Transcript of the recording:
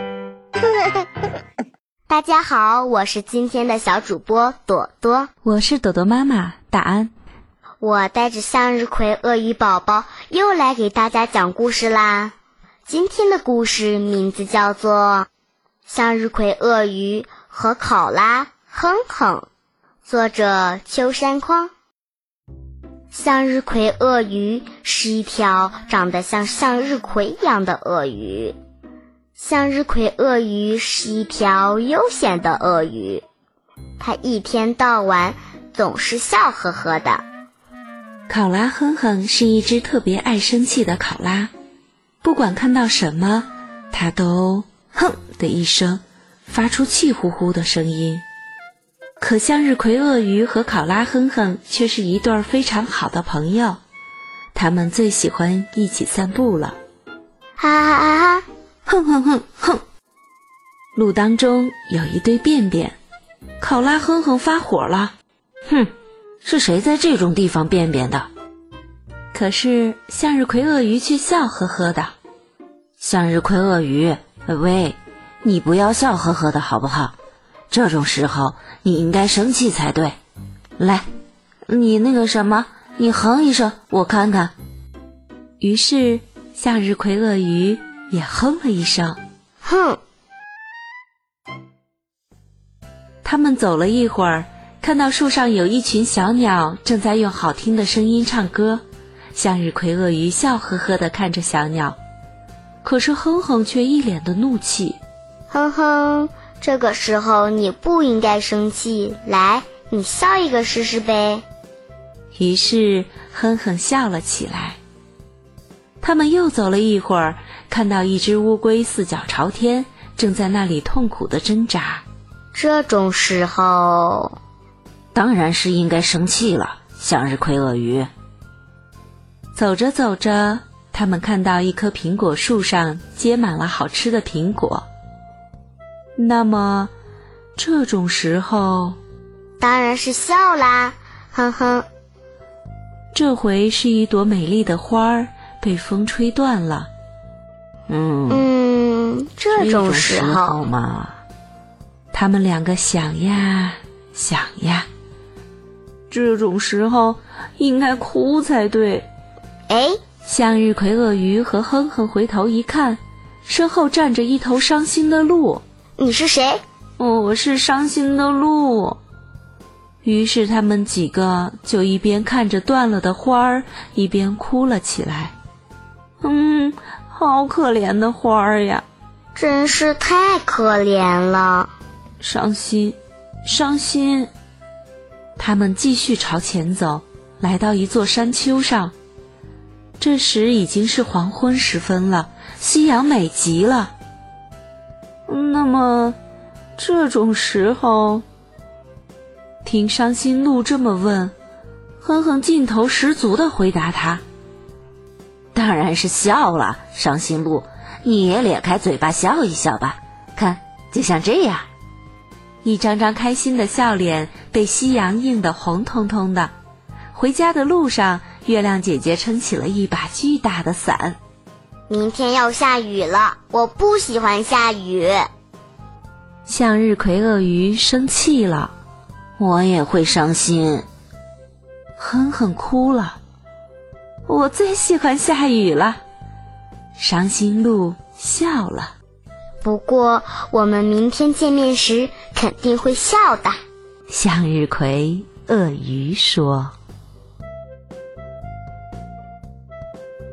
大家好，我是今天的小主播朵朵，我是朵朵妈妈大安。我带着向日葵、鳄鱼宝宝又来给大家讲故事啦。今天的故事名字叫做《向日葵、鳄鱼和考拉哼哼》，作者秋山匡。向日葵鳄鱼是一条长得像向日葵一样的鳄鱼。向日葵鳄鱼是一条悠闲的鳄鱼，它一天到晚总是笑呵呵的。考拉哼哼是一只特别爱生气的考拉，不管看到什么，它都哼的一声，发出气呼呼的声音。可向日葵鳄鱼和考拉哼哼却是一对儿非常好的朋友，他们最喜欢一起散步了。哈哈哈哈！哼哼哼哼！路当中有一堆便便，考拉哼哼发火了，哼，是谁在这种地方便便的？可是向日葵鳄鱼却笑呵呵的。向日葵鳄鱼，喂，你不要笑呵呵的好不好？这种时候你应该生气才对。来，你那个什么，你哼一声，我看看。于是向日葵鳄鱼也哼了一声。哼，他们走了一会儿，看到树上有一群小鸟正在用好听的声音唱歌。向日葵鳄鱼笑呵呵地看着小鸟，可是哼哼却一脸的怒气。哼哼，这个时候你不应该生气。来，你笑一个试试呗。于是哼哼笑了起来。他们又走了一会儿，看到一只乌龟四脚朝天，正在那里痛苦的挣扎。这种时候，当然是应该生气了，向日葵鳄鱼。走着走着，他们看到一棵苹果树上结满了好吃的苹果。那么，这种时候，当然是笑啦。哼哼，这回是一朵美丽的花儿被风吹断了。嗯，嗯，这种时候，嘛，他们两个想呀想呀，这种时候应该哭才对。哎，向日葵鳄鱼和哼哼回头一看，身后站着一头伤心的鹿。你是谁？哦，我是伤心的鹿。于是他们几个就一边看着断了的花儿，一边哭了起来。嗯，好可怜的花儿呀，真是太可怜了。伤心，伤心。他们继续朝前走，来到一座山丘上。这时已经是黄昏时分了，夕阳美极了。那么，这种时候，听伤心鹿这么问，哼哼劲头十足的回答他：“当然是笑了，伤心鹿，你也咧开嘴巴笑一笑吧，看，就像这样。”一张张开心的笑脸被夕阳映得红彤彤的。回家的路上，月亮姐姐撑起了一把巨大的伞。明天要下雨了，我不喜欢下雨。向日葵鳄鱼生气了，我也会伤心。哼哼哭了，我最喜欢下雨了。伤心鹿笑了，不过我们明天见面时肯定会笑的。向日葵鳄鱼说。